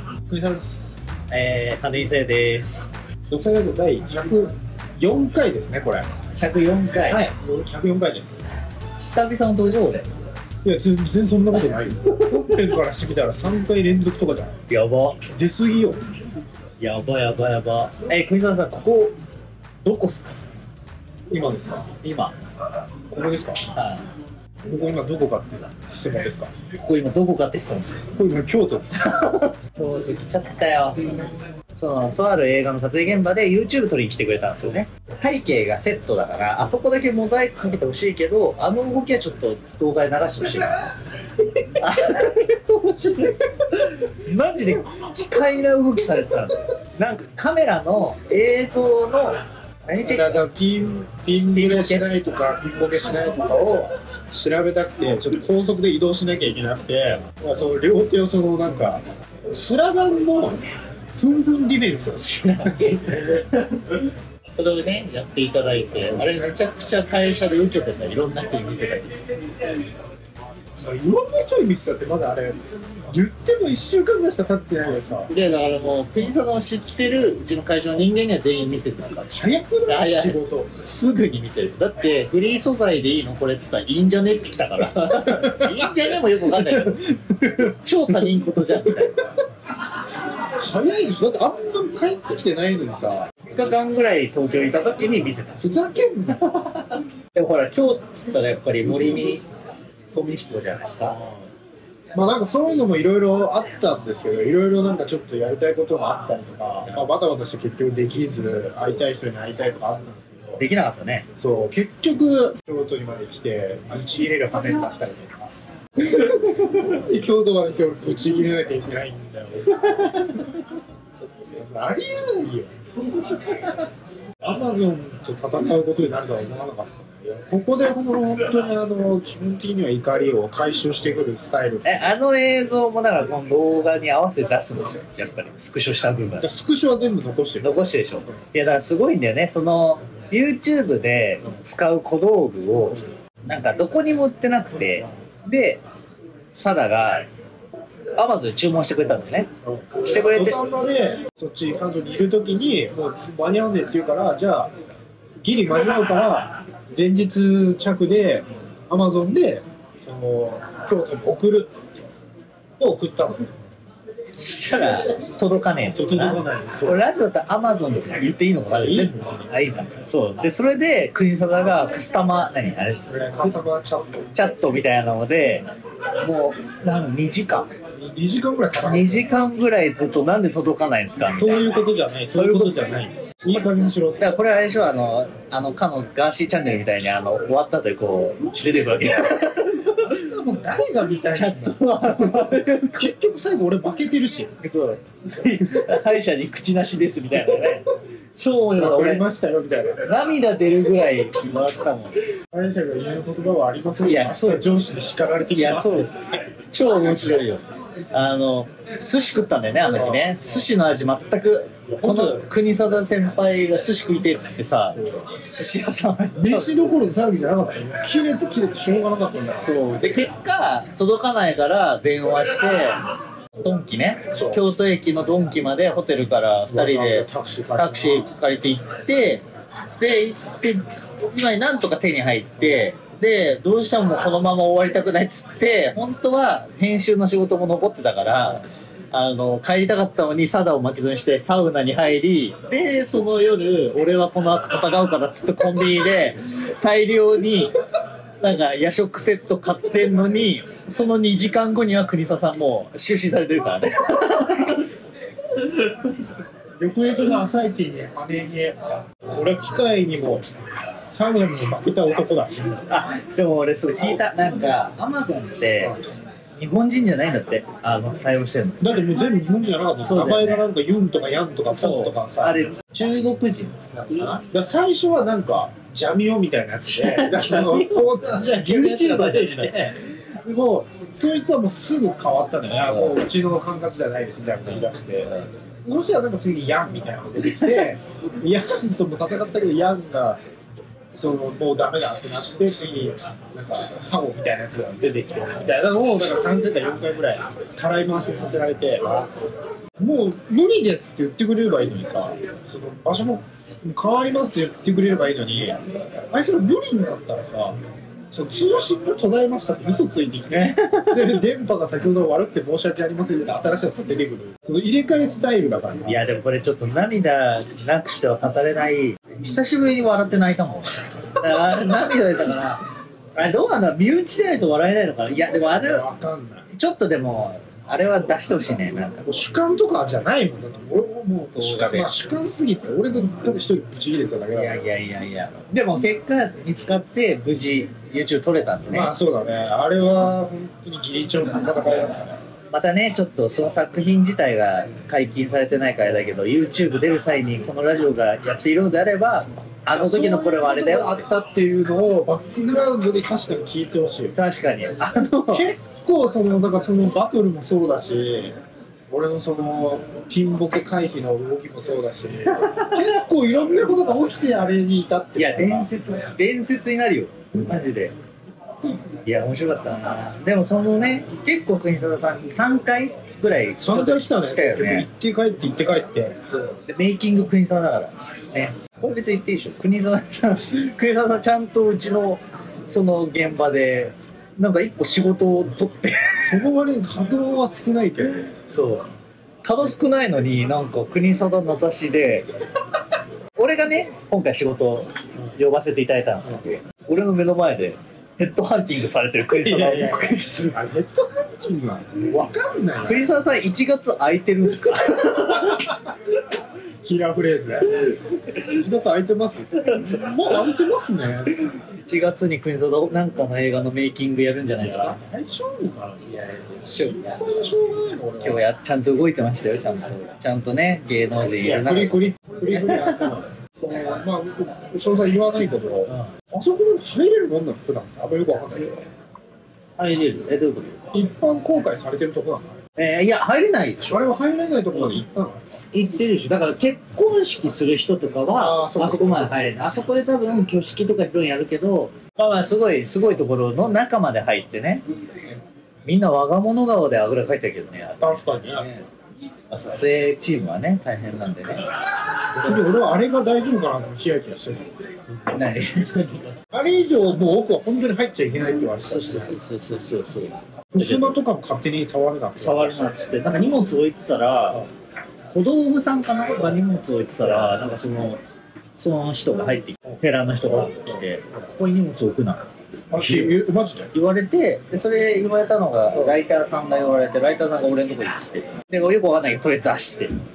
国さんですえー、羽井聖です。独裁ラジオ第104回ですねこれは104回、い104回です久々の登場で。いや全然そんなことないよ本編からしてみたら3回連続とかじゃんやば。出過ぎよやばやばやば。えー、国沢さん、ここ、どこっすか今ですか今。ここですかこはこ今どこかって質問ですかい。ここ今どこかって言ってたんですよ。ここ今京都ですそうできちゃったよ。その、とある映画の撮影現場で YouTube 撮りに来てくれたんですよね。背景がセットだから、あそこだけモザイクかけてほしいけど、あの動きはちょっと動画で流してほしいな。あれ面白いマジで奇怪な動きされてたんですよ。なんかカメラの映像の何チェッ皆さんピンピン切れしないとかピンボケしないとかクを調べたくてちょっと高速で移動しなきゃいけなくてまあその両手をそのなんかスラダンのふんふんディフェンスをしそれをね、やっていただいて、あれめちゃくちゃ会社で受けてたいろんな人に見せたり。いろんな人に見てたってまだあれ言っても1週間ぐらいしか経ってないのにさで、だからもう、国さんを知ってるうちの会社の人間には全員見せてなかっ早くない早い仕事た。すぐに見せるんです。だって、フリー素材でいいのこれって言ったら、いいんじゃねって来た から。いいんじゃねもよくわかんないけど、超他人事じゃん、みたいな。早いでしょだってあんま帰ってきてないのにさ2日間ぐらい東京にいた時に見せた。ふざけんなでもほら、今日っつったらやっぱり森に富彦じゃないですか。まあなんかそういうのもいろいろあったんですけどいろいろなんかちょっとやりたいことがあったりとか、まあ、バタバタして結局できず会いたい人に会いたいとかあったんですけどできなかったよね。そう結局京都にまで来てぶち切れる羽になったりとかで京都まで来て俺ぶち切れなきゃいけないんだよありえないよアマゾンと戦うことになるとは思わなかったいやここでこの本当にあの基本的には怒りを回収してくるスタイルえ、あの映像もだからこの動画に合わせて出すんでしょやっぱり、スクショした部分。スクショは全部残してる残してるでしょいやだからすごいんだよねその YouTube で使う小道具をなんかどこにも売ってなくてでサダが Amazon で注文してくれたんだよねしてくれて土壇場でそっち彼女にいる時にもう間に合わねえって言うからじゃあギリ間に合うから前日着でアマゾンでその京都に送るっつってで送ったのそしたら届かねえんですそうよ届かなないそこうれラジオって Amazon で言っていいのかないい全部あいいんだそうでそれで国定がカスタマー何あれですそれカスタマーチャットチャットみたいなのでもうなん2時間2時間ぐらいかかる2時間ぐらいずっとなんで届かないんですかみたそいうないうことじゃないそういうことじゃないいい加減にしろってだからこれあれでしょあの、あの、かのガーシーチャンネルみたいに、あの、終わった後にこう、出てくるわけ。もう誰が見たいチャットは、結局最後俺負けてるしそう。歯医者に口なしですみたいなね。超面分白かっかたり俺、ましたよみたいな涙出るぐらい笑ったもん。会社が言う言葉はありませんいやそう上司に叱られていきや、ますそう。超面白いよ。あの、寿司食ったんだよね、あの日ね。寿司の味全く、この国定先輩が寿司食いてえっつってさ、寿司屋さん入ったの飯どころの騒ぎじゃなかったよ切れて切れてしょうがなかったんだかそうで結果届かないから電話してドンキねそう京都駅のドンキまでホテルから2人らでタクシータクシー借りて行ってで行って今になんとか手に入ってでどうしてももうこのまま終わりたくないっつって本当は編集の仕事も残ってたから。あの帰りたかったのにサダを巻き添えにしてサウナに入りでその夜俺はこの後戦うからっつってコンビニで大量になんか夜食セット買ってんのにその2時間後には国沢さんもう就寝されてるからね翌日の朝一に姉に俺は機械にもサウナにも負けた男だあでも俺それ聞いたなんかアマゾンって日本人じゃないんだってあの対応してるのだってもう全部日本人じゃなかった、そうだ名よね前がなんかユンとかヤンとかポンとかさあれ中国人なのかなだから最初はなんかジャミオみたいなやつでなんかそのこうじゃあ YouTuber できてでもうそいつはもうすぐ変わったのよいやもううちの管轄じゃないですみたいなこと言い出してそしたらなんか次ヤンみたいなのが出てきてヤンとも戦ったけどヤンがそのもうダメだってなって次なんかタオみたいなやつが出てきてみたいなのをだから3回か4回ぐらいたらい回しさせられてもう無理ですって言ってくれればいいのにさその場所も変わりますって言ってくれればいいのにあいつら無理になったらさそう通信が途絶えましたって嘘ついてきてで電波が先ほど悪くて申し訳ありませんって新しいやつが出てくるその入れ替えスタイルだからないやでもこれちょっと涙なくしては語れない久しぶりに笑って泣いたもんあれ涙出たからあれどうなんだ身内じゃないと笑えないのかないやでもあれわかんないちょっとでもあれは出してほしいねなんかもう主観とかじゃないもんだって俺ももう主動画観,、でまあ、主観すぎて俺がただ一人ぶち切れただけいだやいやいやいやでも結果見つかって無事 YouTube 撮れたんでね、まあそうだねあれは本当にギリチョウの戦いだからまたねちょっとその作品自体が解禁されてないからあれだけど YouTube 出る際にこのラジオがやっているのであればあの時のこれはあれだよそういうことがあったっていうのをバックグラウンドで確かに聞いてほしい確かにあの結構そのだからそのバトルもそうだし俺のそのピンボケ回避の動きもそうだし結構いろんなことが起きてあれに至っていやるから伝説伝説になるよマジでいや面白かったなでもそのね結構国定さん3回ぐらい3回来たね来たよね結局行って帰って行って帰ってでメイキング国沢だからねこれ別に言っていいでしょ国沢さん国沢さんちゃんとうちのその現場でなんか一個仕事を取ってその割に稼働は少ないけどそう角少ないのになんか国定名指しで俺がね今回仕事を呼ばせていただいたんですよ俺の目の前でヘッドハンティングされてる国沢を目撃するあれヘッドハンティングはわかんないな栗沢さん1月空いてるんですかキラーフレーズね1月空いて ますもう空いてますね ?1 月に栗沢さんなんかの映画のメイキングやるんじゃないですか大丈夫かないやいや心配はしょうがないの俺は今日やちゃんと動いてましたよちゃんとちゃんとね芸能人いいるや、中フでリフリ、フリフリあったの。そのまあ、詳細言わないけど、あそこまで入れるもんなの、普段あんまよくわかんないけど、入れるえどういうこと一般公開されてるとこなのえーいや入れないでしょあれは入れないとこまで行ったの行ってるでしょだから結婚式する人とかはああーそっそかこまで入れないあそこで多分挙式とかいろいろやるけどまあまあすごいすごいところの中まで入ってねみんな我が物顔であぐらかいてるけどね確かに。ねまあ撮影チームはね大変なんでね逆に俺はあれが大丈夫かなとヒヤヒヤしてる。何あれ以上、もう奥は本当に入っちゃいけないって言われてたそうしそうね。そうそうそうそう襖とかも勝手に触るなって。触るなっつってなんか荷物置いてたら小道具さんかなが荷物置いてたらなんかそのその人が入ってきて寺の人が来て「ここに荷物置くな」あ、えマジで言われてでそれ言われたのがライターさんが言われてライターさんが俺のとこに来てでよくわかんないけどとりあえず出して